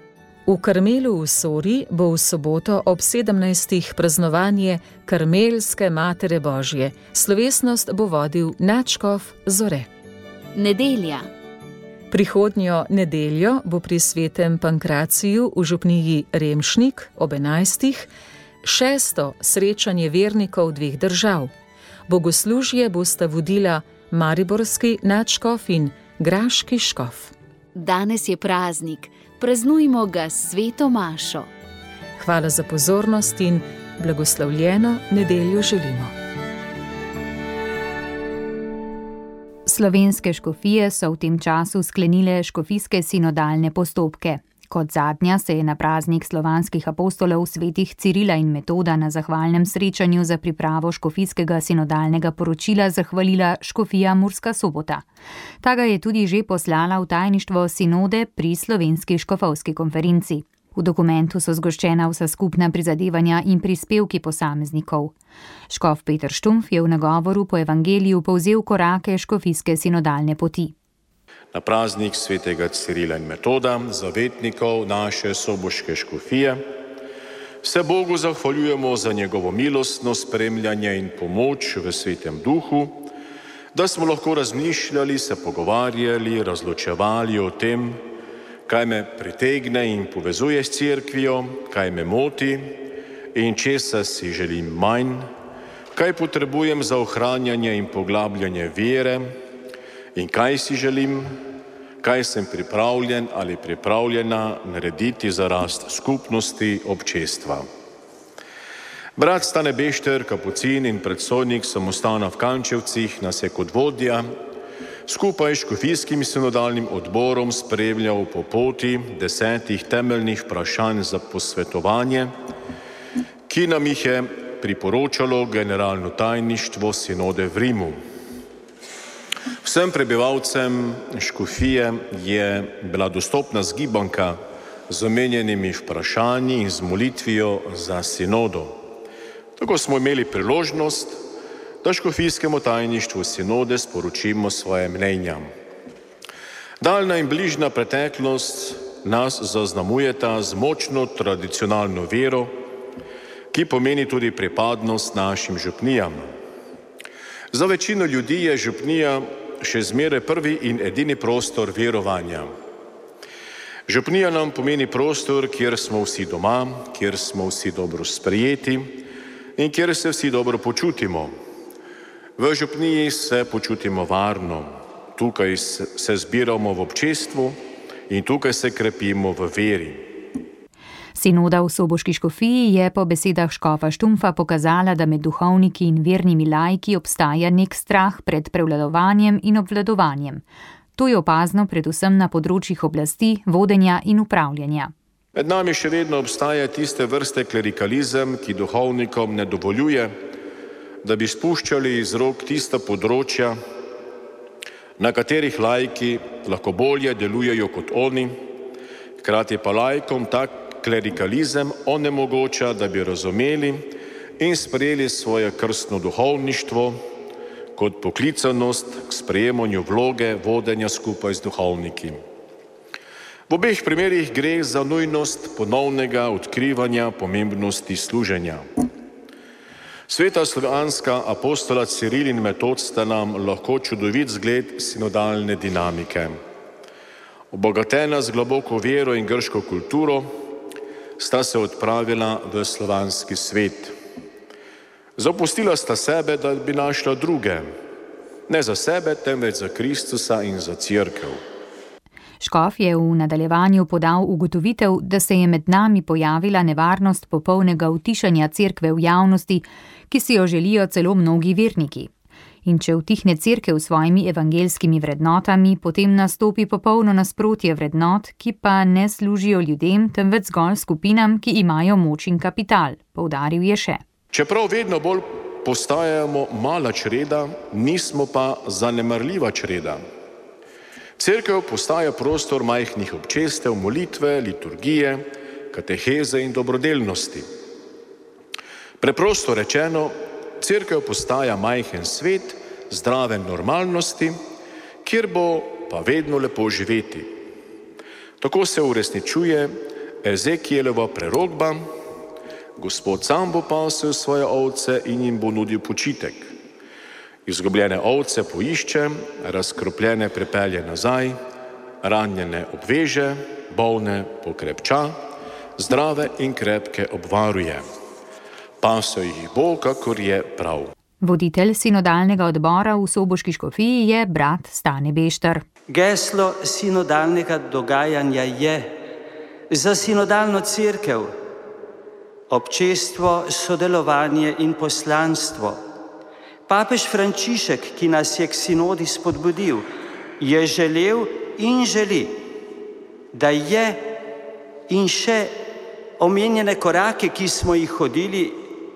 V Karmelu v Sori bo v soboto ob 17. praznovanje Karmelske Matere Božje. Slovesnost bo vodil Načkov Zore. Nedelja. Prihodnjo nedeljo bo pri svetem Pankraciju v župniji Remšnik ob 11. šesto srečanje vernikov dveh držav. Bogoslužje bosta vodila Mariborski načkov in Graški škof. Danes je praznik, praznujmo ga s sveto Mašo. Hvala za pozornost in blagoslovljeno nedeljo želimo. Slovenske škofije so v tem času sklenile škofijske sinodalne postopke. Kot zadnja se je na praznik slovanskih apostolov svetih Cirila in Metoda na zahvalnem srečanju za pripravo škofijskega sinodalnega poročila zahvalila škofija Murska sobota. Ta ga je tudi že poslala v tajništvo sinode pri slovenski škofovski konferenci. V dokumentu so zgoščena vsa skupna prizadevanja in prispevki posameznikov. Škof Peter Štumf je v nagovoru po evangeliju povzel korake škofijske sinodalne poti. Na praznik svetega Cirila in Metoda, zavetnikov naše soboške škofije, se Bogu zahvaljujemo za njegovo milostno spremljanje in pomoč v svetem duhu, da smo lahko razmišljali, se pogovarjali, razločevali o tem, kaj me pritegne in povezuje s cerkvijo, kaj me moti in česa si želim manj, kaj potrebujem za ohranjanje in poglabljanje vere in kaj si želim, kaj sem pripravljen ali pripravljena narediti za rast skupnosti občestva. Brat Stane Bešter, kapucin in predsodnik samostana v Kančevcih nas je kot vodja skupaj s škofijskim sinodalnim odborom spremljal po poti desetih temeljnih vprašanj za posvetovanje, ki nam jih je priporočalo generalno tajništvo sinode v Rimu. Vsem prebivalcem Škofije je bila dostopna zgibanka z omenjenimi vprašanji in z molitvijo za sinodo. Tako smo imeli priložnost, da škofijskemu tajništvu sinode sporočimo svoje mnenja. Daljna in bližna preteklost nas zaznamujeta z močno tradicionalno vero, ki pomeni tudi pripadnost našim župnijam. Za večino ljudi je župnija še zmeraj prvi in edini prostor verovanja. Župnija nam pomeni prostor, kjer smo vsi doma, kjer smo vsi dobro sprijeti in kjer se vsi dobro počutimo. V župniji se počutimo varno, tukaj se zbiramo v občestvu in tukaj se krepimo v veri. Sinoda v Soboški škofiji je po besedah Škofa Štumfa pokazala, da med duhovniki in vernimi lajki obstaja nek strah pred prevladovanjem in obvladovanjem. To je opazno predvsem na področjih oblasti, vodenja in upravljanja. Med nami še vedno obstaja tiste vrste klerikalizem, ki duhovnikom ne dovoljuje, da bi spuščali iz rok tista področja, na katerih lajki lahko bolje delujejo kot oni, hkrati pa lajkom tak klerikalizem onemogoča, da bi razumeli in sprejeli svoje krstno duhovništvo kot poklicanost k sprejemanju vloge vodenja skupaj z duhovniki. V obeh primerih gre za nujnost ponovnega odkrivanja pomembnosti služenja. Sveta slovanska apostola Ciril in Metod sta nam lahko čudovit zgled sinodalne dinamike. Obogatena z globoko vero in grško kulturo, sta se odpravila v slovanski svet. Zapustila sta sebe, da bi našla druge, ne za sebe, temveč za Kristusa in za crkv. Škof je v nadaljevanju podal ugotovitev, da se je med nami pojavila nevarnost popolnega utišanja cerkve v javnosti, ki si jo želijo celo mnogi verniki in če vtihne crkev s svojimi evangelskimi vrednotami, potem nastopi popolno nasprotje vrednot, ki pa ne služijo ljudem, temveč zgolj skupinam, ki imajo moč in kapital, poudaril je še. Čeprav vedno bolj postajamo mala čreda, nismo pa zanemarljiva čreda. Cerkev postaja prostor majhnih občestev, molitve, liturgije, kateheze in dobrodelnosti. Preprosto rečeno, Cerkev postaja majhen svet, zdrave normalnosti, kjer bo pa vedno lepo živeti. Tako se uresničuje Ezekielova prerogba, Gospod sam bo pasel svoje ovce in jim bo nudil počitek. Izgubljene ovce poišče, razkropljene prepelje nazaj, ranjene obveže, bolne pokrepča, zdrave in krepke obvaruje pa so jih bo, kakor je prav. Voditelj sinodalnega odbora v Soboški škofiji je brat Stane Bešter. Geslo sinodalnega dogajanja je za sinodalno crkev občestvo, sodelovanje in poslanstvo. Papež Frančišek, ki nas je k sinodi spodbudil, je želel in želi, da je in še omenjene korake, ki smo jih hodili,